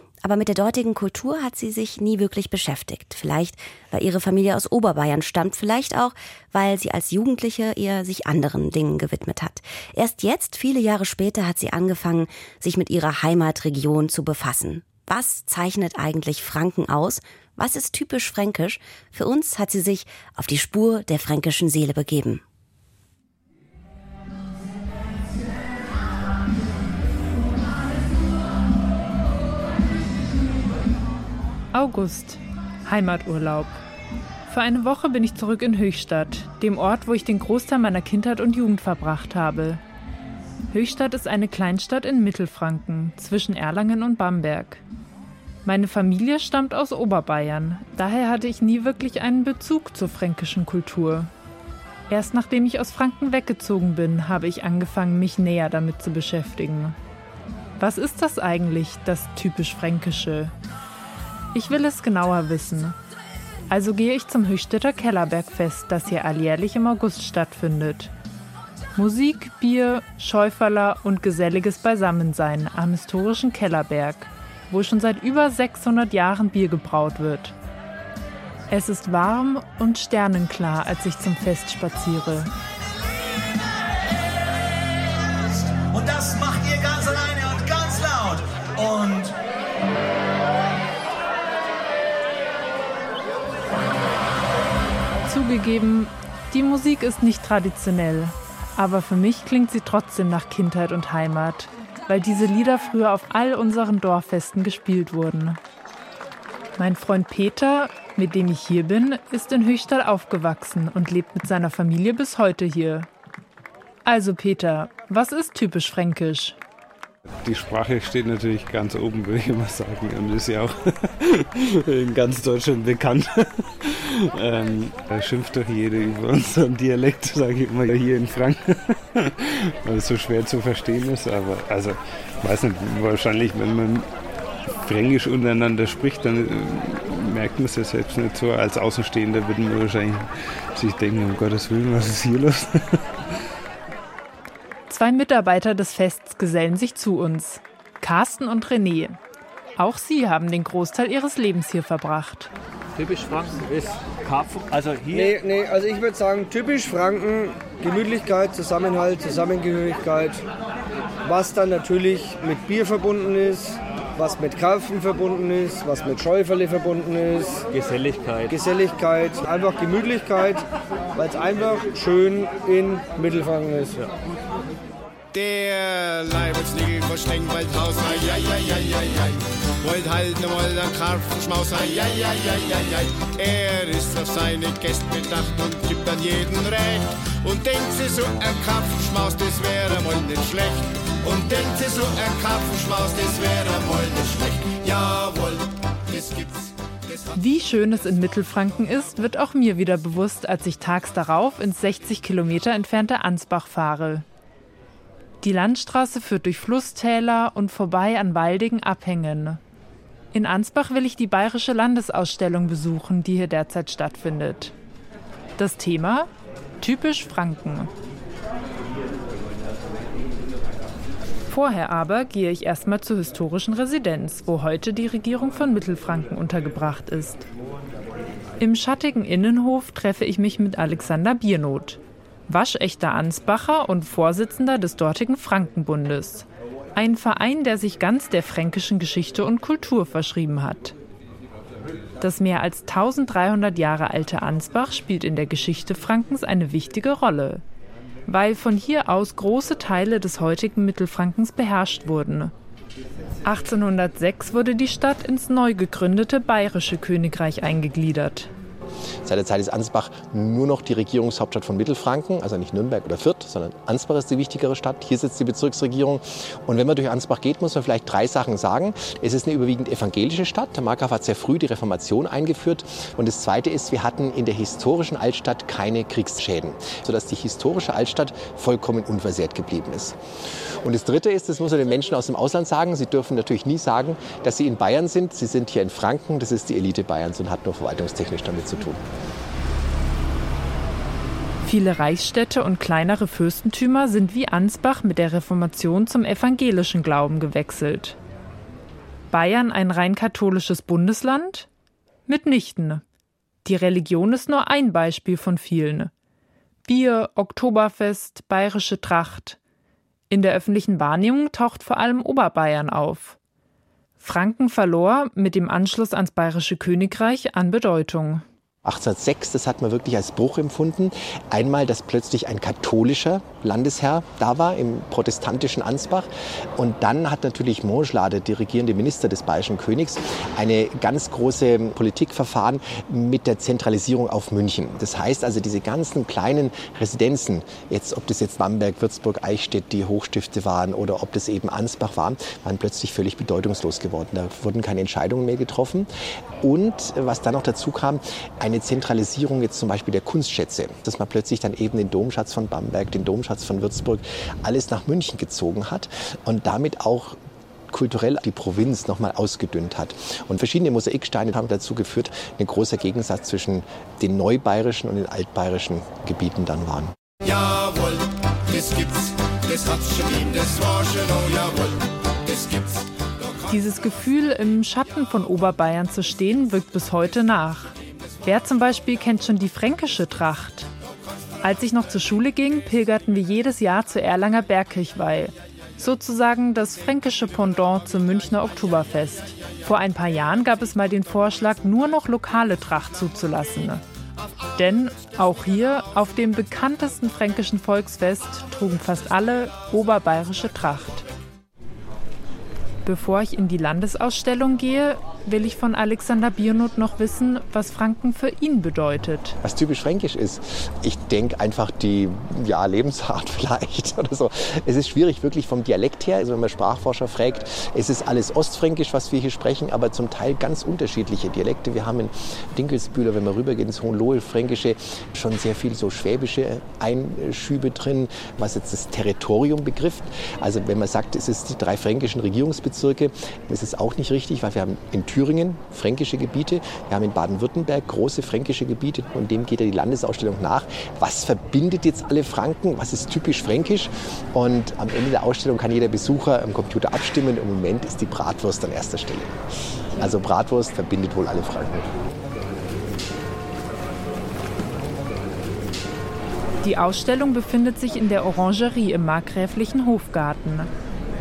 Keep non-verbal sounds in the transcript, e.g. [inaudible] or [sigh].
aber mit der dortigen Kultur hat sie sich nie wirklich beschäftigt. Vielleicht, weil ihre Familie aus Oberbayern stammt, vielleicht auch, weil sie als Jugendliche eher sich anderen Dingen gewidmet hat. Erst jetzt, viele Jahre später, hat sie angefangen, sich mit ihrer Heimatregion zu befassen. Was zeichnet eigentlich Franken aus? Was ist typisch fränkisch? Für uns hat sie sich auf die Spur der fränkischen Seele begeben. August. Heimaturlaub. Für eine Woche bin ich zurück in Höchstadt, dem Ort, wo ich den Großteil meiner Kindheit und Jugend verbracht habe. Höchstadt ist eine Kleinstadt in Mittelfranken zwischen Erlangen und Bamberg. Meine Familie stammt aus Oberbayern, daher hatte ich nie wirklich einen Bezug zur fränkischen Kultur. Erst nachdem ich aus Franken weggezogen bin, habe ich angefangen, mich näher damit zu beschäftigen. Was ist das eigentlich, das typisch Fränkische? Ich will es genauer wissen. Also gehe ich zum Höchstädter Kellerbergfest, das hier alljährlich im August stattfindet. Musik, Bier, Schäuferler und geselliges Beisammensein am historischen Kellerberg, wo schon seit über 600 Jahren Bier gebraut wird. Es ist warm und sternenklar, als ich zum Fest spaziere. Und das Zugegeben, die Musik ist nicht traditionell, aber für mich klingt sie trotzdem nach Kindheit und Heimat, weil diese Lieder früher auf all unseren Dorffesten gespielt wurden. Mein Freund Peter, mit dem ich hier bin, ist in Höchstadt aufgewachsen und lebt mit seiner Familie bis heute hier. Also Peter, was ist typisch fränkisch? Die Sprache steht natürlich ganz oben, würde ich immer sagen, und ist ja auch [laughs] in ganz Deutschland bekannt. [laughs] ähm, da schimpft doch jeder über unseren Dialekt, sage ich immer hier in Franken, [laughs] weil es so schwer zu verstehen ist. Aber also, weiß nicht, wahrscheinlich, wenn man Fränkisch untereinander spricht, dann äh, merkt man es ja selbst nicht so. Als Außenstehender würden wir wahrscheinlich sich denken, um Gottes Willen, was ist hier los? Zwei Mitarbeiter des Fests gesellen sich zu uns. Carsten und René. Auch sie haben den Großteil ihres Lebens hier verbracht. Typisch Franken ist Karpfen. Also hier. Nee, nee, also ich würde sagen, typisch Franken, Gemütlichkeit, Zusammenhalt, Zusammengehörigkeit. Was dann natürlich mit Bier verbunden ist, was mit Karpfen verbunden ist, was mit Schäuferle verbunden ist. Geselligkeit. Geselligkeit, einfach Gemütlichkeit, weil es einfach schön in Mittelfranken ist. Ja. Der Leibelsnigel ai, ai, ai, ai, ai. Wollt halt ne mal der Karpfenschmaus, ai. Er ist auf seine Gäste bedacht und gibt an jeden recht. Und denkt sich so, ein Karpfenschmaus, das wäre mal nicht schlecht. Und denkt sich so, ein Karpfenschmaus, das wäre mal nicht schlecht. Jawohl, das gibt's. Wie schön es in Mittelfranken ist, wird auch mir wieder bewusst, als ich tags darauf ins 60 Kilometer entfernte Ansbach fahre. Die Landstraße führt durch Flusstäler und vorbei an waldigen Abhängen. In Ansbach will ich die Bayerische Landesausstellung besuchen, die hier derzeit stattfindet. Das Thema? Typisch Franken. Vorher aber gehe ich erstmal zur historischen Residenz, wo heute die Regierung von Mittelfranken untergebracht ist. Im schattigen Innenhof treffe ich mich mit Alexander Biernot waschechter Ansbacher und Vorsitzender des dortigen Frankenbundes. Ein Verein, der sich ganz der fränkischen Geschichte und Kultur verschrieben hat. Das mehr als 1300 Jahre alte Ansbach spielt in der Geschichte Frankens eine wichtige Rolle, weil von hier aus große Teile des heutigen Mittelfrankens beherrscht wurden. 1806 wurde die Stadt ins neu gegründete Bayerische Königreich eingegliedert. Seit der Zeit ist Ansbach nur noch die Regierungshauptstadt von Mittelfranken, also nicht Nürnberg oder Fürth, sondern Ansbach ist die wichtigere Stadt. Hier sitzt die Bezirksregierung. Und wenn man durch Ansbach geht, muss man vielleicht drei Sachen sagen. Es ist eine überwiegend evangelische Stadt. Der Markgraf hat sehr früh die Reformation eingeführt. Und das Zweite ist, wir hatten in der historischen Altstadt keine Kriegsschäden, sodass die historische Altstadt vollkommen unversehrt geblieben ist. Und das Dritte ist, das muss man den Menschen aus dem Ausland sagen, sie dürfen natürlich nie sagen, dass sie in Bayern sind. Sie sind hier in Franken, das ist die Elite Bayerns und hat nur verwaltungstechnisch damit zu tun. Viele Reichsstädte und kleinere Fürstentümer sind wie Ansbach mit der Reformation zum evangelischen Glauben gewechselt. Bayern ein rein katholisches Bundesland? Mitnichten. Die Religion ist nur ein Beispiel von vielen. Bier, Oktoberfest, bayerische Tracht. In der öffentlichen Wahrnehmung taucht vor allem Oberbayern auf. Franken verlor mit dem Anschluss ans Bayerische Königreich an Bedeutung. 1806, das hat man wirklich als Bruch empfunden. Einmal, dass plötzlich ein katholischer Landesherr da war im protestantischen Ansbach. Und dann hat natürlich Montgelas, der regierende Minister des Bayerischen Königs, eine ganz große Politikverfahren mit der Zentralisierung auf München. Das heißt also, diese ganzen kleinen Residenzen, jetzt, ob das jetzt Bamberg, Würzburg, Eichstätt, die Hochstifte waren oder ob das eben Ansbach waren, waren plötzlich völlig bedeutungslos geworden. Da wurden keine Entscheidungen mehr getroffen. Und was dann noch dazu kam, eine eine Zentralisierung jetzt zum Beispiel der Kunstschätze, dass man plötzlich dann eben den Domschatz von Bamberg, den Domschatz von Würzburg, alles nach München gezogen hat und damit auch kulturell die Provinz nochmal ausgedünnt hat. Und verschiedene Mosaiksteine haben dazu geführt, ein großer Gegensatz zwischen den neubayerischen und den altbayerischen Gebieten dann waren. Jawohl, das gibt's, das hat's schon gegeben, das war schon, oh jawohl, das gibt's. Dieses Gefühl, im Schatten von Oberbayern zu stehen, wirkt bis heute nach. Wer zum Beispiel kennt schon die fränkische Tracht? Als ich noch zur Schule ging, pilgerten wir jedes Jahr zur Erlanger Bergkirchweih. Sozusagen das fränkische Pendant zum Münchner Oktoberfest. Vor ein paar Jahren gab es mal den Vorschlag, nur noch lokale Tracht zuzulassen. Denn auch hier, auf dem bekanntesten fränkischen Volksfest, trugen fast alle oberbayerische Tracht. Bevor ich in die Landesausstellung gehe, will ich von Alexander Biernoth noch wissen, was Franken für ihn bedeutet. Was typisch fränkisch ist. Ich denke einfach die ja, Lebensart [laughs] vielleicht oder so. Es ist schwierig wirklich vom Dialekt her. Also wenn man Sprachforscher fragt, es ist alles ostfränkisch, was wir hier sprechen, aber zum Teil ganz unterschiedliche Dialekte. Wir haben in Dinkelsbühler, wenn man rübergeht ins Hohenlohe-Fränkische, schon sehr viel so schwäbische Einschübe drin, was jetzt das Territorium begrifft. Also wenn man sagt, es ist die drei fränkischen Regierungsbezirke, ist es auch nicht richtig, weil wir haben in Thüringen fränkische Gebiete. Wir haben in Baden-Württemberg große fränkische Gebiete und dem geht ja die Landesausstellung nach. Was verbindet jetzt alle Franken? Was ist typisch fränkisch? Und am Ende der Ausstellung kann jeder Besucher am Computer abstimmen. Im Moment ist die Bratwurst an erster Stelle. Also Bratwurst verbindet wohl alle Franken. Die Ausstellung befindet sich in der Orangerie im markgräflichen Hofgarten.